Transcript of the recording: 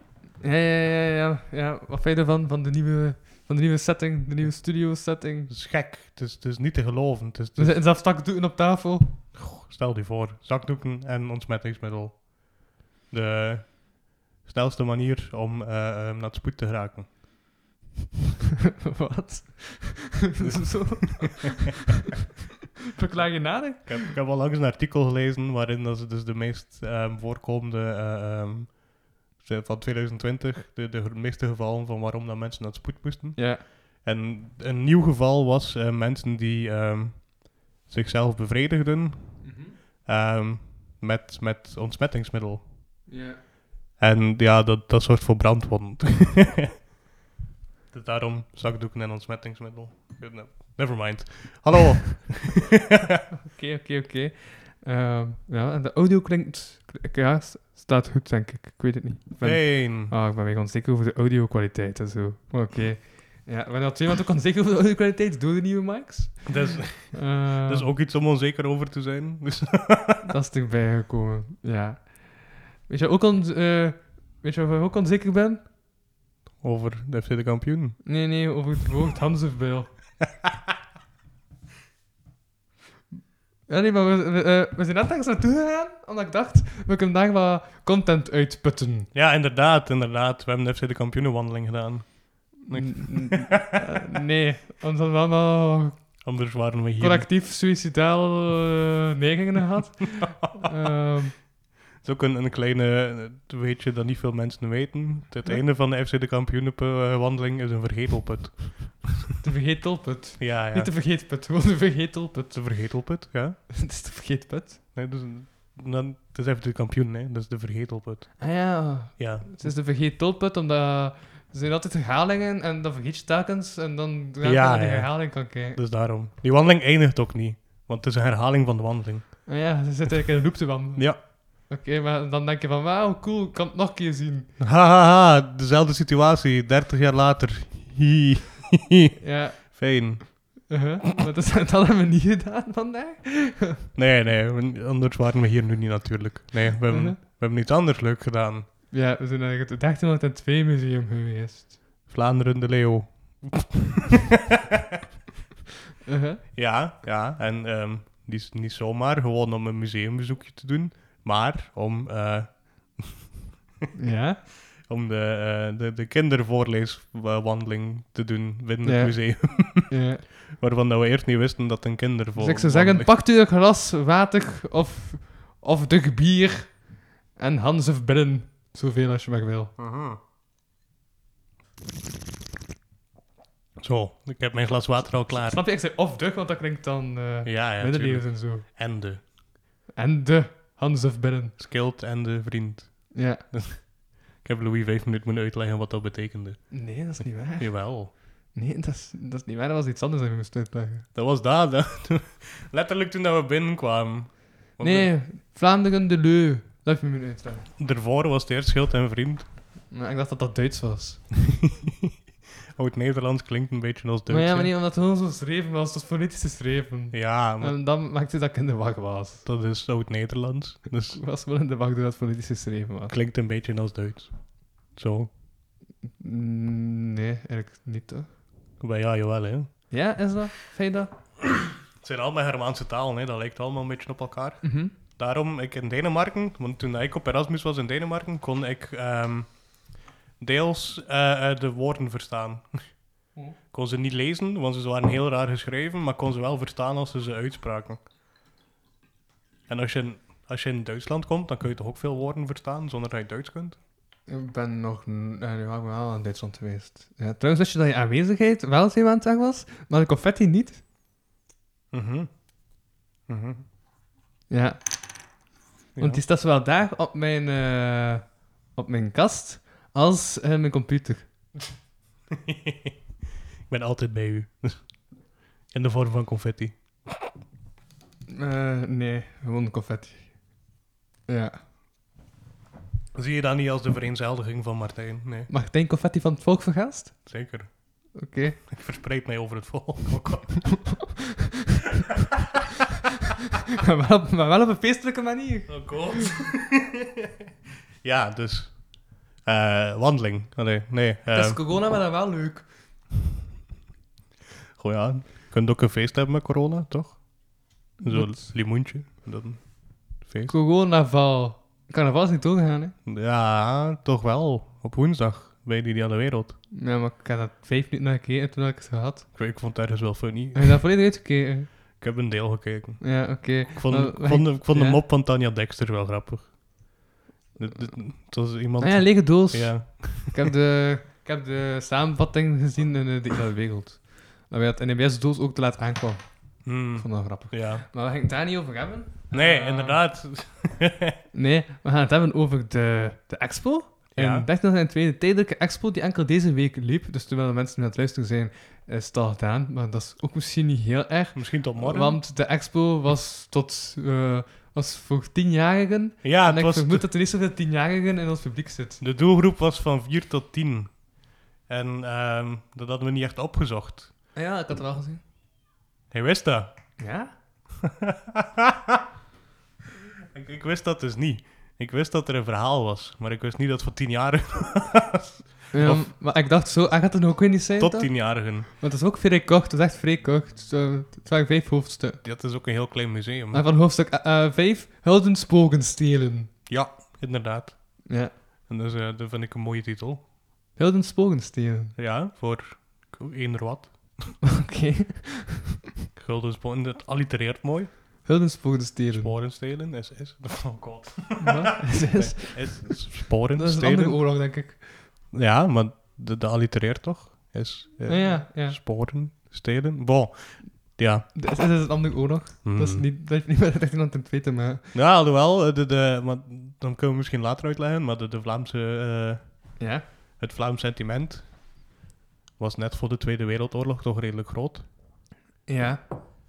Ja, ja, ja, ja. ja. Wat vind je ervan, van de nieuwe, van de nieuwe setting, de nieuwe studio setting? Het is gek. Het is, het is niet te geloven. Het is, het We is- zitten zelfs zakdoeken op tafel. Stel je voor, zakdoeken en ontsmettingsmiddel. De snelste manier om eh, eh, naar het spoed te geraken. Wat? Zo. Verklaar je nadenken? Ik heb, ik heb al langs een artikel gelezen waarin dat ze dus de meest ehm, voorkomende eh, ehm, ze- van 2020, de, de meeste gevallen van waarom dat mensen naar het spoed moesten. Ja. En een nieuw geval was eh, mensen die ehm, zichzelf bevredigden ehm, met, met ontsmettingsmiddel. Ja. En ja, dat, dat zorgt voor brandwonden. Dus Daarom zakdoeken en ontsmettingsmiddel. Never mind. Hallo. Oké, oké, oké. Ehm, Ja, en de audio klinkt... kl- Ja, s- staat goed, denk ik. Ik weet het niet. Ik ben, Fijn. Ah, ik ben weer onzeker over de audio-kwaliteit en zo. Maar Oké. Ja, ben dat iemand ook onzeker over de audio-kwaliteit door de nieuwe mics? Dat is- Eh, Dat is ook iets om onzeker over te zijn. Dus Dat is erbij gekomen, ja. Weet je, ook on, eh, weet je waar ik ook onzeker ben? over de FC de kampioen. Nee, nee, over het woord Hamzefbijl. Ja, nee, maar we, we, eh, we zijn net ergens naartoe gegaan, omdat ik dacht, we kunnen daar wat content uitputten. Ja, inderdaad, inderdaad. We hebben de FC de kampioenenwandeling gedaan. Nee. N- n- eh, nee, ons hadden we allemaal Anders waren we hier. collectief suicidaal eh, neigingen gehad. Ehm, Het is ook een, een kleine eh, weetje dat niet veel mensen weten. Het Ja. einde van de FC de Kampioenenwandeling is een vergetelput. De vergetelput. Ja, ja. Niet de vergeetput, gewoon de vergetelput. Het is een vergetelput, ja. Het is de vergeetput. Nee, dus, dan, het is even de kampioen, hè. Dat is de vergetelput. Ah ja, Ja. het is de vergetelput omdat er zijn altijd herhalingen en dan vergeet je telkens en dan raak je Ja, naar die ja. herhaling kan kijken. Dus daarom. Die wandeling eindigt ook niet. Want het is een herhaling van de wandeling. Ah ja, ze zitten eigenlijk in een loop te wandelen. Ja. Oké, maar dan denk je van, wauw, cool, ik kan het nog een keer zien. Ha, ha, ha. Dezelfde situatie. 30 jaar later. Hi. Ja, Fijn. uh-huh. maar dat, dat hebben we niet gedaan vandaag. Nee, nee. we- Anders waren we hier nu niet natuurlijk. Nee, we hebben, Mhm. we hebben iets anders leuk gedaan. Ja, we zijn naar het 1302 museum geweest. Vlaanderen de Leeuw. Uh-huh. Ja, ja. En ehm, niet, niet zomaar gewoon om een museumbezoekje te doen. Maar om, eh, Ja, om de, eh, de, de kindervoorleeswandeling te doen binnen Ja. het museum. ja. Waarvan dat we eerst niet wisten dat een kindervol. Dus ik zou zeggen, pakt u een glas water of, of dug bier en Hans of Brillen. Zoveel als je maar wil. Zo, ik heb mijn glas water al klaar. Snap je? Ik zei of dug, want dat klinkt dan eh Ja, ja. middeleeuws tuurlijk. en zo. En de En de Hans of Brillen. skilt en de vriend. Ja. Ik heb Louis vijf minuten moeten uitleggen wat dat betekende. Nee, dat is niet waar. Jawel. Nee, dat is, dat is niet waar. Dat was iets anders dat we moesten uitleggen. Dat was daar. dat- Letterlijk toen dat we binnenkwamen. Want Nee, Vlaanderen de Leu. Dat heb je me uitleggen. d- Daarvoor was het eerst schild en vriend. Maar ik dacht dat dat Duits was. Oud-Nederlands klinkt een beetje als Duits. Maar ja, hè? maar niet omdat het gewoon zo schreven was. Dat is fonetisch geschreven. Ja, maar En dan maakte dat ik in de wacht was. dat is Oud-Nederlands. Dus Ik was wel in de wacht doordat het fonetisch geschreven was. klinkt een beetje als Duits. Zo. Mm, Nee, eigenlijk niet toch? Maar ja, jawel hè. Ja, is dat? Vind je dat? Het zijn allemaal Germaanse talen, hè. dat lijkt allemaal een beetje op elkaar. Mhm. Daarom, ik in Denemarken, want toen ik op Erasmus was in Denemarken, kon ik ehm, deels eh, eh, de woorden verstaan. Hmm. kon ze niet lezen, want ze waren heel raar geschreven, maar kon ze wel verstaan als ze ze uitspraken. En als je, in- als je in Duitsland komt, dan kun je toch ook veel woorden verstaan zonder dat je Duits kunt? Ik ben nog... n- eh, Ja, ik ben wel in Duitsland geweest. Ja, trouwens wist je dat je aanwezigheid wel zeer aan het zeggen was, maar de confetti niet. Mhm. Mhm. Ja, Ja. want die staat zowel daar op mijn, eh, op mijn kast als eh, mijn computer. ik ben altijd bij u. in de vorm van confetti. Eh, nee, gewoon confetti. Ja. Zie je dat niet als de vereenzeldiging van Martijn? Nee, Martijn confetti van het volk vergaast? zeker. Oké. Ik verspreid mij over het Oh volk. maar, wel op- maar wel op een feestelijke manier. Oh god. ja, dus. eh, wandeling. Oh, nee, nee. Het is eh, corona, maar dan wel leuk. goh, ja. Je kunt ook een feest hebben met corona, toch? Zo'n Wat? limoentje. en Dan feest. Coronaval. Carnaval is niet doorgegaan, hè? Ja, toch wel. Op woensdag. Bij die de wereld. Ja, maar ik had dat vijf minuten naar gekeken toen had ik het gehad. Ik, weet- ik vond het ergens wel funny. Heb je dat volledig uitgekeken? Ik heb een deel gekeken. Ja, oké. Ik vond, Maar ik vond, de- ik vond de Oh, ja. mop van Tanja Dexter wel grappig. Het het- het was iemand... Ah ja, lege doos. ja. Ik, heb de, ik heb de samenvatting gezien in eh, de hele wereld. Dat wij dat NBS-doos ook te laat aankwam. Hmm, Ik vond dat grappig. ja. Maar we gaan het daar niet over hebben. Nee, Ah. inderdaad. Nee, we gaan het hebben over de, de expo. Ja. En dacht nog een tweede tijdelijke expo die enkel deze week liep. Dus terwijl de mensen nu aan het luisteren zijn, eh, is het al gedaan. Maar dat is ook misschien niet heel erg. Misschien tot morgen. Want de expo was, tot, eh, was voor tienjarigen. ja, en het ik was... vermoed dat er niet zoveel tienjarigen in ons publiek zit. De doelgroep was van 4 tot 10. En ehm, dat hadden we niet echt opgezocht. Ja, ik had het wel gezien. Hij wist dat. Ja? Ik, ik wist dat dus niet. Ik wist dat er een verhaal was, maar ik wist niet dat het voor 10-jarigen Of- maar ik dacht zo, hij gaat het nog ook weer niet zijn. tot dan? 10-jarigen. Want het is ook vrij kort, het is echt vrij kort. Zo, het waren vijf hoofdstukken. Dat is ook een heel klein museum. En van hoofdstuk eh, 5, Hulden spoken stelen. Ja, inderdaad. Ja. En dus, eh, dat vind ik een mooie titel. Hulden spoken stelen. Ja, voor eender wat. Oké. Gulden Spoon. Het allitereert mooi. Huldensporen stelen. Sporen stelen is... is oh god. Ja, dat is- Is, is sporen dat is een andere stelen. oorlog, denk ik. Ja, maar de, de allitereert toch? Is, eh, Ja, ja. ja. Sporen stelen. Bon. Ja. Dat is, dat is een andere oorlog. Dat, is Hmm. niet, dat heeft niet met het aan te weten, maar... Ja, alhoewel, eh, de, de, maar dan kunnen we misschien later uitleggen, maar de, de Vlaamse, eh, Ja. het Vlaams sentiment was net voor de Tweede Wereldoorlog toch redelijk groot. Ja.